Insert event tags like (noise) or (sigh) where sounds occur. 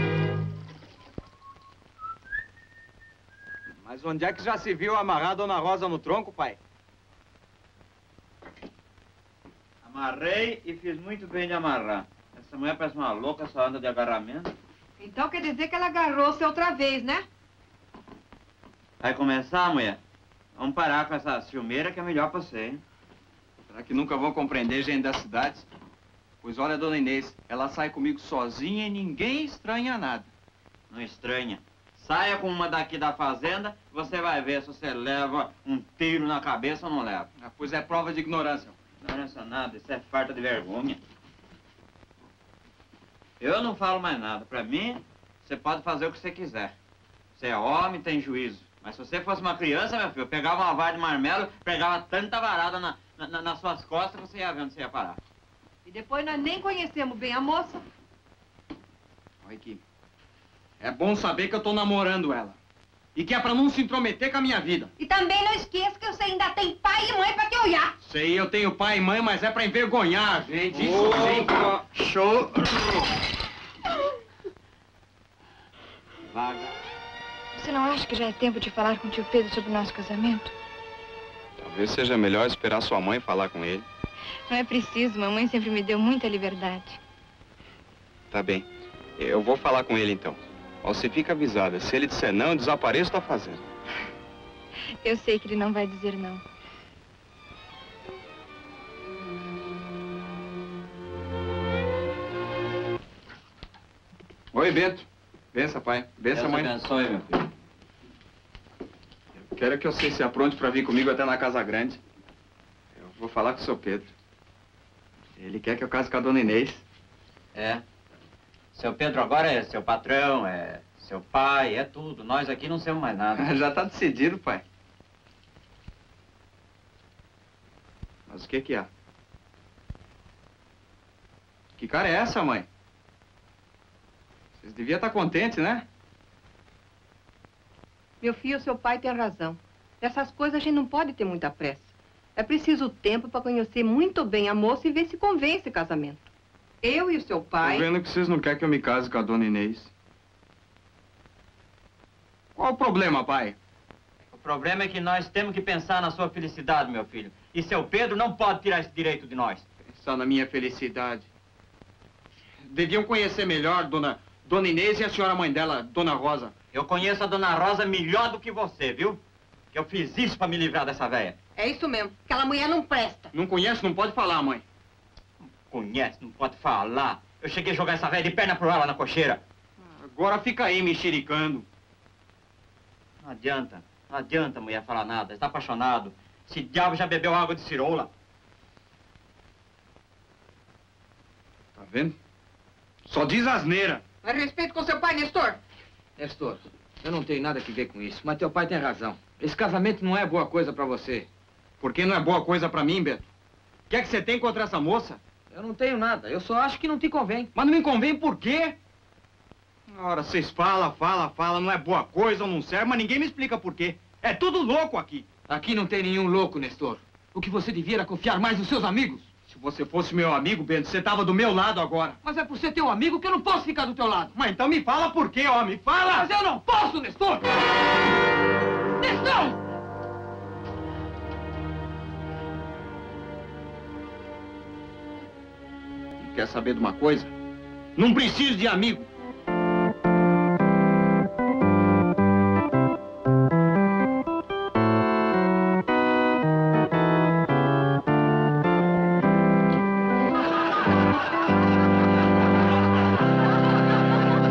Mas onde é que já se viu amarrar a Dona Rosa no tronco, pai? Amarrei e fiz muito bem de amarrar. Essa mulher parece uma louca, só anda de agarramento. Então quer dizer que ela agarrou você outra vez, né? Vai começar, mulher? Vamos parar com essa ciumeira que é melhor pra você, hein? Será que nunca vão compreender gente da cidade? Pois olha, dona Inês, ela sai comigo sozinha e ninguém estranha nada. Não estranha. Saia com uma daqui da fazenda, você vai ver se você leva um tiro na cabeça ou não leva. Ah, pois é prova de ignorância. É nada, isso é farta de vergonha. Eu não falo mais nada. Pra mim, você pode fazer o que você quiser. Você é homem, tem juízo. Mas se você fosse uma criança, meu filho, eu pegava uma vara de marmelo, pegava tanta varada na, na- nas suas costas, você ia ver onde você ia parar. E depois nós nem conhecemos bem a moça. Olha aqui. É bom saber que eu tô namorando ela. E que é pra não se intrometer com a minha vida. E também não esqueça que você ainda tem pai e mãe pra te olhar. Sei, eu tenho pai e mãe, mas é pra envergonhar a gente. Isso sim. Show! Vaga. Você não acha que já é tempo de falar com o tio Pedro sobre o nosso casamento? Talvez seja melhor esperar sua mãe falar com ele. Não é preciso, mamãe sempre me deu muita liberdade. Tá bem. Eu vou falar com ele então. Você fica avisada. Se ele disser não, eu desapareço da fazenda. Eu sei que ele não vai dizer não. Oi, Bento. Bença, pai. Bença, mãe. abençoe, meu filho. Quero que você se apronte pra vir comigo até na Casa Grande. Eu vou falar com o seu Pedro. Ele quer que eu case com a dona Inês. É. Seu Pedro agora é seu patrão, é seu pai, é tudo. Nós aqui não somos mais nada. (laughs) Já tá decidido, pai. Mas o que que é? Que cara é essa, mãe? Vocês deviam estar contentes, né? Meu filho, seu pai tem razão. Essas coisas a gente não pode ter muita pressa. É preciso tempo para conhecer muito bem a moça e ver se convém esse casamento. Eu e o seu pai. Tô vendo que vocês não querem que eu me case com a dona Inês. Qual o problema, pai? O problema é que nós temos que pensar na sua felicidade, meu filho. E seu Pedro não pode tirar esse direito de nós. Pensar na minha felicidade. Deviam conhecer melhor dona, dona Inês e a senhora mãe dela, dona Rosa. Eu conheço a dona Rosa melhor do que você, viu? Que eu fiz isso para me livrar dessa velha. É isso mesmo. Aquela mulher não presta. Não conhece, não pode falar, mãe. Conhece, não pode falar. Eu cheguei a jogar essa velha de perna pro ela na cocheira. Agora fica aí mexericando. Não adianta, não adianta, mulher, falar nada. Está apaixonado. Esse diabo já bebeu água de cirola. Tá vendo? Só diz asneira. Mas respeito com seu pai, Nestor. Nestor, eu não tenho nada a ver com isso, mas teu pai tem razão. Esse casamento não é boa coisa pra você. Por que não é boa coisa pra mim, Beto? O que é que você tem contra essa moça? Eu não tenho nada, eu só acho que não te convém. Mas não me convém por quê? Ora, vocês falam, falam, falam, não é boa coisa ou não serve, mas ninguém me explica por quê. É tudo louco aqui. Aqui não tem nenhum louco, Nestor. O que você devia era confiar mais nos seus amigos. Se você fosse meu amigo, Bento, você tava do meu lado agora. Mas é por ser teu amigo que eu não posso ficar do teu lado. Mas então me fala por quê, homem, fala! Mas eu não posso, Nestor! Nestor! Quer saber de uma coisa? Não preciso de amigo.